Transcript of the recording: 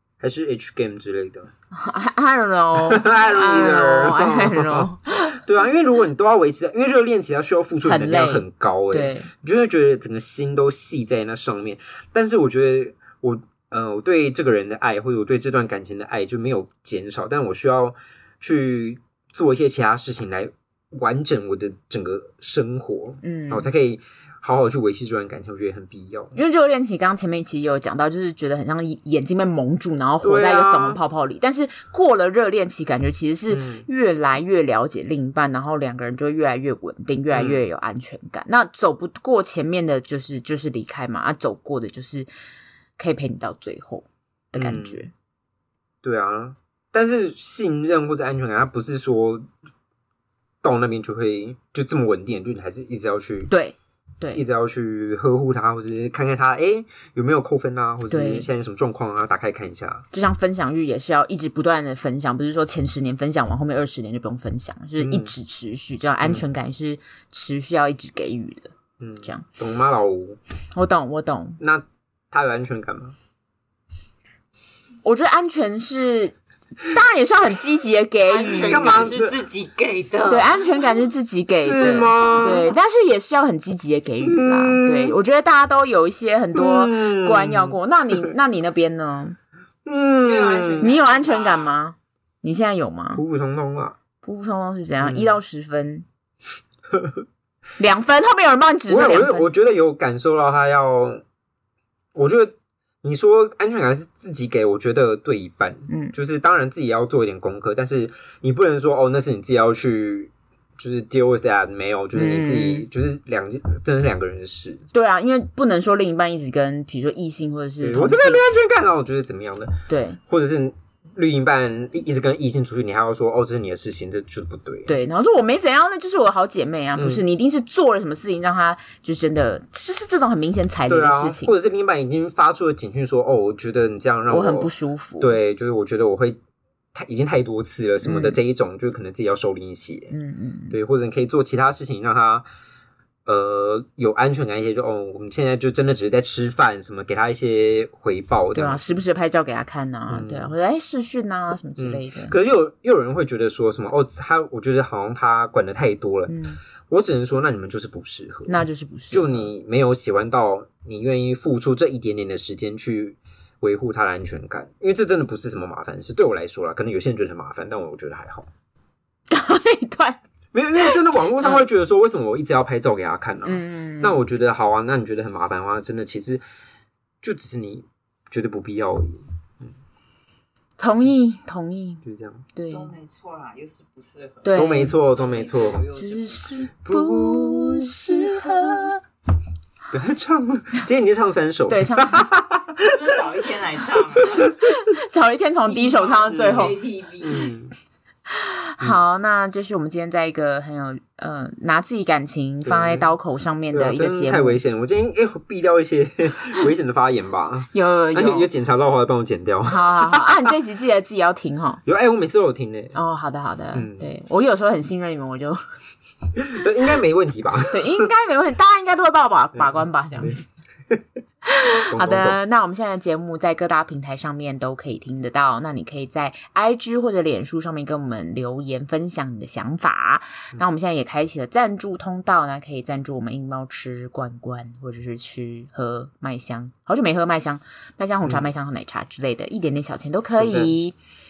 还是 H game 之类的 I I don't know. ？I don't know. I don't either know. 对啊，因为如果你都要维持在，因为热恋期它需要付出的能量很累很高哎、对，你就会觉得整个心都系在那上面。但是我觉得我，呃，我对这个人的爱，或者我对这段感情的爱就没有减少，但我需要去做一些其他事情来完整我的整个生活，嗯然后我才可以好好去维系这段感情，我觉得很必要。因为热恋期，刚刚前面其实有讲到，就是觉得很像眼睛被蒙住，然后活在一个对啊粉红泡泡里。但是过了热恋期，感觉其实是嗯越来越了解另一半，然后两个人就会越来越稳定，嗯越来越有安全感。那走不过前面的，就是就是离开嘛，啊，走过的就是可以陪你到最后的嗯感觉。对啊，但是信任或者安全感，它不是说到那边就会就这么稳定，就你还是一直要去对一对直要去呵护它，或者是看看它，哎、有没有扣分啊，或者对是现在什么状况啊，打开看一下。就像分享欲也是要一直不断的分享，不是说前十年分享完，后面二十年就不用分享，就是一嗯直持续，这样安全感是持续要一直给予的。嗯，这样懂吗，老吴？我懂，我懂。那他有安全感吗？我觉得安全是，当然也是要很积极的给安予全，干嘛感是自己给的，对，安全感是自己给的，是吗？对，，但是也是要很积极的给予啦。嗯对，我觉得大家都有一些很多嗯关要过。那你那你那边呢？没有安全嗯，感你有安全感吗？你现在有吗？普普通通啊。普普通通是怎样？嗯啊一、到十分，两分，后面有人帮你指出我两我分。我觉得有感受到他要，我觉得你说安全感是自己给，我觉得对一半，嗯就是当然自己也要做一点功课，但是你不能说哦，那是你自己要去。就是 deal with that 没有，就是你自己，嗯就是两，真的是两个人的事。对啊，因为不能说另一半一直跟，比如说异性或者是哦同我真性的，没安全感啊，我觉得怎么样的，对或者是绿营办一一直跟异性出去，你还要说哦，这是你的事情，这就是不对。对，然后说我没怎样，那就是我的好姐妹啊，不嗯是、你一定是做了什么事情让她就真的就是这种很明显踩雷对的啊事，情，或者是另一半已经发出了警讯说，哦，我觉得你这样让我很不舒服。，对，就是我觉得我会太已经太多次了什么的嗯这一种，就可能自己要收敛一些，嗯嗯，对，或者你可以做其他事情让他呃有安全感一些，就哦，我们现在就真的只是在吃饭什么，给他一些回报这对啊，样。时不时拍照给她看呐、嗯对啊，或者哎视讯呐、什么之类的，可是又有又有人会觉得说什么哦，他我觉得好像他管的太多了，嗯，我只能说那你们就是不适合，那就是不是 就你没有喜欢到你愿意付出这一点点的时间去维护他的安全感，因为这真的不是什么麻烦事。对我来说啦，可能有些人觉得很麻烦，但我觉得还好。那一段，没有，因为真的网络上会觉得说，为什么我一直要拍照给他看呢、嗯，那我觉得好啊，那你觉得很麻烦的话，真的其实就只是你觉得不必要而已，同意同意，就是这样，对都没错啦，又是不适合。对，都没，错，都没错。又只是是不适合。不要唱了，今天已经唱三首，对，，唱不是早一天来 唱啊，找了一天从第一首唱到最后。 KTV 嗯，好，那就是我们今天在一个很有呃拿自己感情放在刀口上面对啊，的一个真节的太目，危险了。我今天哎避掉一些危险的发言吧，有有那有有有，检查到的话帮我剪掉。好好好啊！你这集记得自己要听哈。有哎，我每次都有听呢，哦，好的好的，嗯对我有时候很信任你们，我就呃应该没问题吧？对应该没问题，大家应该都会帮我把把关吧，这样子。懂好，懂懂的，那我们现在的节目在各大平台上面都可以听得到，那你可以在 IG 或者脸书上面跟我们留言分享你的想法。嗯那我们现在也开启了赞助通道呢，可以赞助我们硬猫吃罐罐，或者是吃喝麦香，好久没喝麦香，麦香红茶、嗯麦香和奶茶之类的，一点点小钱都可真以。